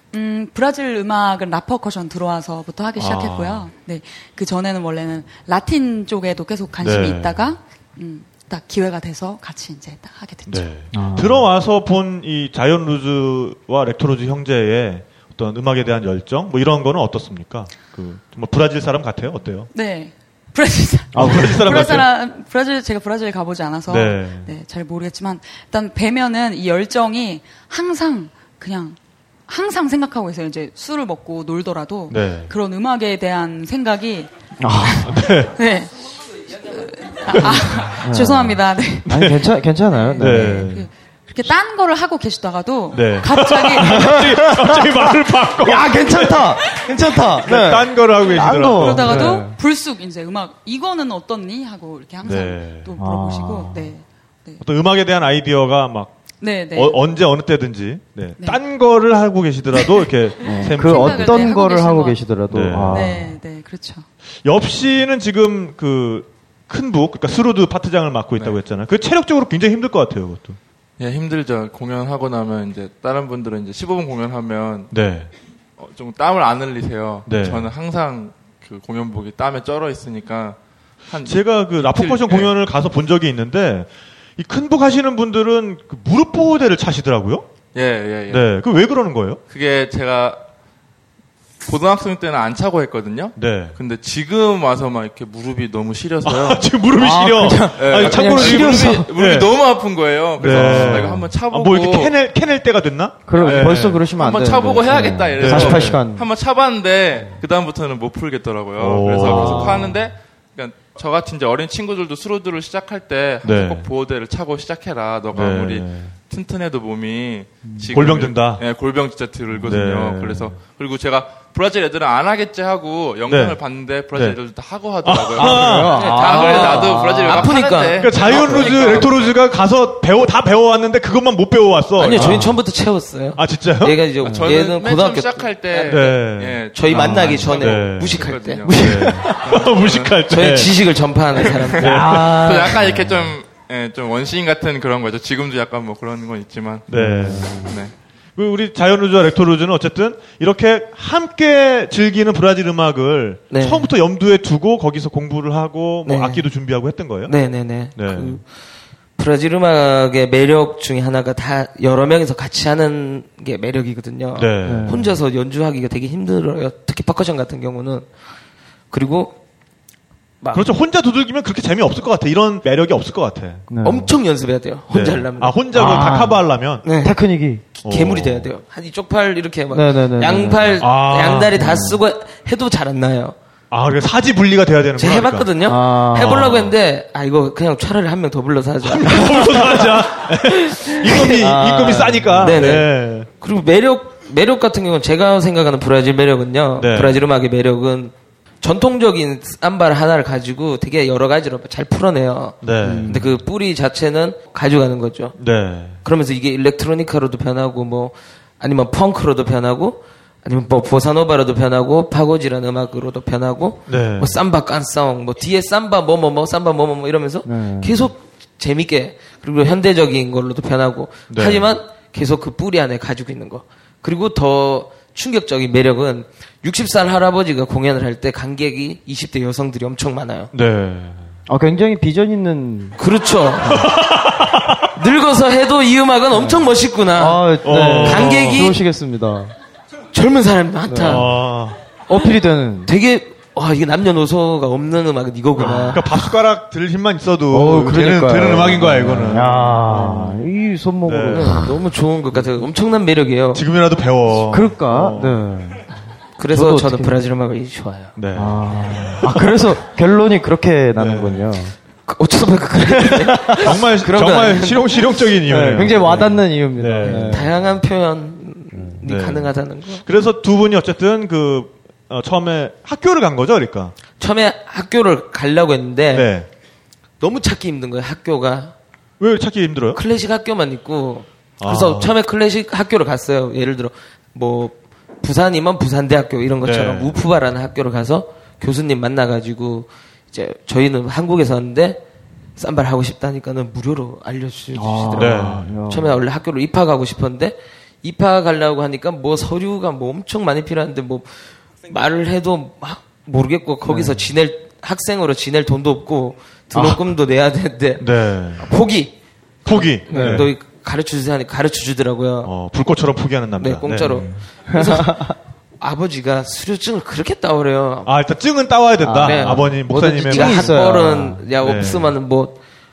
음, 브라질 음악은 라퍼커션 들어와서부터 하기 시작했고요. 네. 그 전에는 원래는 라틴 쪽에도 계속 관심이 네. 있다가, 음, 딱 기회가 돼서 같이 이제 딱 하게 됐죠. 네. 들어와서 본 이 자이언 루즈와 렉토로즈 형제의 어떤 음악에 대한 열정 뭐 이런 거는 어떻습니까? 그 정말 브라질 사람 같아요? 어때요? 네. 브라질 사람. 아, 브라질 사람 브라질 같아요? 사람, 브라질, 제가 브라질 가보지 않아서, 네. 네. 잘 모르겠지만, 일단 뵈면은 이 열정이 항상 그냥, 항상 생각하고 있어요. 이제 술을 먹고 놀더라도, 네. 그런 음악에 대한 생각이, 네. 네. 아, 아, 죄송합니다. 네. 아니, 괜찮, 괜찮아요. 네. 네. 그렇게 딴 거를 하고 계시다가도 네. 갑자기 갑자기 말을 바꿔. 야, 괜찮다! 괜찮다! 네. 딴 거를 하고 계시더라고요. 거. 그러다가도 네. 불쑥 이제 음악 이거는 어떻니 하고 이렇게 항상 네. 또 물어보시고 아. 네. 어떤 음악에 대한 아이디어가 막 네, 네. 어, 언제 어느 때든지 네. 네. 딴 거를 하고 계시더라도 이렇게 샘- 그 네, 어떤 하고 거를 하고 것 계시더라도. 네. 아. 네, 네, 그렇죠. 옆 씨는 지금 그 큰북 그러니까 스루드 파트장을 맡고 있다고 네. 했잖아요. 그 체력적으로 굉장히 힘들 것 같아요, 그것도. 예, 힘들죠. 공연하고 나면 이제 다른 분들은 이제 15분 공연하면 네. 어, 좀 땀을 안 흘리세요. 네. 저는 항상 그 공연복이 땀에 쩔어 있으니까 한 제가 그 라포커션 네. 공연을 가서 본 적이 있는데 이 큰 북 하시는 분들은 그 무릎 보호대를 차시더라고요. 예, 예, 예. 네. 그 왜 그러는 거예요? 그게 제가 고등학생 때는 안 차고 했거든요. 네. 근데 지금 와서 막 이렇게 무릎이 너무 시려서요. 아, 지금 무릎이 시려. 예, 아니, 참고로 그냥 시려서. 무릎이, 무릎이 네. 너무 아픈 거예요. 그래서 네. 아, 이거 한번 차보고 아, 뭐 이렇게 캐낼, 캐낼 때가 됐나? 그럼 네. 벌써 그러시면 안 한번 되는데. 차보고 해야겠다 네. 이래서 48시간. 한번 차봤는데 그 다음부터는 못 풀겠더라고요. 오. 그래서 계속 하는데 그러니까 저 같은 이제 어린 친구들도 스로드를 시작할 때 네. 항상 꼭 보호대를 차고 시작해라. 너가 네. 아무리 튼튼해도 몸이 지금 골병 든다. 네, 골병 진짜 들거든요. 네. 그래서 그리고 제가 브라질 애들은 안 하겠지 하고 영상을 네. 봤는데 브라질 네. 애들도 다 하고 하더라고요. 그래요? 네, 다 그래 나도 브라질 음악 아프니까. 하는데 그러니까 자이언 루즈, 아프니까. 렉토로즈가 가서 배워, 다 배워왔는데 그것만 못 배워왔어. 아니요, 저희는 처음부터 채웠어요. 아, 진짜요? 얘가 이제 아, 저는 얘는 맨 처음 고등학교 때 시작할 때 네. 예, 저희 아, 만나기 아, 전에 네. 무식할 때 그랬거든요. 네. 무식할 때. 저희 지식을 전파하는 사람들. 그래서 약간 이렇게 좀, 예, 좀 원시인 같은 그런 거죠. 지금도 약간 뭐 그런 건 있지만. 네. 네. 그 우리 루즈와 렉토로즈는 어쨌든 이렇게 함께 즐기는 브라질 음악을 네. 처음부터 염두에 두고 거기서 공부를 하고 뭐 네. 악기도 준비하고 했던 거예요? 네네네. 네. 그 브라질 음악의 매력 중에 하나가 다 여러 명이서 같이 하는 게 매력이거든요. 네. 혼자서 연주하기가 되게 힘들어요. 특히 퍼커션 같은 경우는. 그리고 막 그렇죠. 혼자 두들기면 그렇게 재미없을 것 같아. 이런 매력이 없을 것 같아. 네. 엄청 연습해야 돼요. 혼자 네. 하려면. 아, 혼자 그걸 다 아. 커버하려면? 네. 테크닉이. 괴물이 오. 돼야 돼요. 한 이쪽 팔 이렇게 막 네네네네. 양팔 아. 양다리 다 쓰고 해도 잘 안 나요. 아, 그러니까 사지 분리가 돼야 되는 제가 거야. 해봤거든요. 아. 해보려고 했는데 아 이거 그냥 차라리 한 명 더 불러서 하자. 하자. 임금이, 아. 임금이 싸니까. 네네. 네. 그리고 매력 매력 같은 경우는 제가 생각하는 브라질 매력은요. 네. 브라질 음악의 매력은 전통적인 삼바를 하나를 가지고 되게 여러 가지로 잘 풀어내요. 네. 근데 그 뿌리 자체는 가져가는 거죠. 네. 그러면서 이게 일렉트로니카로도 변하고 뭐 아니면 펑크로도 변하고 아니면 뭐 보사노바로도 변하고 파고지라는 음악으로도 변하고 네. 뭐 삼바 깐싸옹 뭐 뒤에 삼바 뭐뭐뭐 삼바 뭐뭐 뭐 이러면서 네. 계속 재밌게 그리고 현대적인 걸로도 변하고 네. 하지만 계속 그 뿌리 안에 가지고 있는 거 그리고 더 충격적인 매력은 60살 할아버지가 공연을 할 때 관객이 20대 여성들이 엄청 많아요. 네. 아, 굉장히 비전 있는. 그렇죠. 늙어서 해도 이 음악은 엄청 멋있구나. 아, 네. 어. 관객이- 들어오시겠습니다. 젊은 사람이 많다. 아, 어필이 되는. 되게 와 이게 남녀노소가 없는 음악은 이거구나. 그러니까 밥숟가락 들 힘만 있어도 어, 되는. 되는 음악인 거야 이거는. 야, 이 손목으로. 네. 너무 좋은 것 같아요. 엄청난 매력이에요. 지금이라도 배워. 그럴까? 네. 그래서 저도 저는 어떻게- 브라질 음악이 좋아요. 네. 아, 아, 그래서 결론이 그렇게 나는군요. 그 어쩌다 보니까 그렇게 정말 그런 건 정말 아니에요. 실용 실용적인. 네, 굉장히 와닿는 이유입니다. 네. 네. 다양한 표현이 네. 가능하다는 거. 그래서 두 분이 어쨌든 그 어, 처음에 학교를 간 거죠, 그러니까. 처음에 학교를 가려고 했는데 네. 너무 찾기 힘든 거예요. 학교가 왜 찾기 힘들어요? 클래식 학교만 있고 그래서 아. 처음에 클래식 학교를 갔어요. 예를 들어 뭐 부산이면 부산대학교 이런 것처럼 네. 우프바라는 학교를 가서 교수님 만나가지고 이제 저희는 한국에서 하는데 쌈바를 하고 싶다니까는 무료로 알려주시더라고요. 네. 야. 처음에 원래 학교를 입학하고 싶었는데 입학하려고 하니까 뭐 서류가 뭐 엄청 많이 필요한데 뭐 말을 해도 막 모르겠고 거기서 지낼 학생으로 지낼 돈도 없고 등록금도 내야 되는데 네. 포기. 포기. 네. 너 가르쳐 주세요 하니 가르쳐 주더라고요. 어, 불꽃처럼 포기하는 남자. 네, 공짜로. 네. 그래서 아버지가 수료증을 그렇게 따오래요. 아, 일단 증은 따와야 된다. 네. 아, 버님 목사님의 있어요. 학벌은 야 네. 없으면은 뭐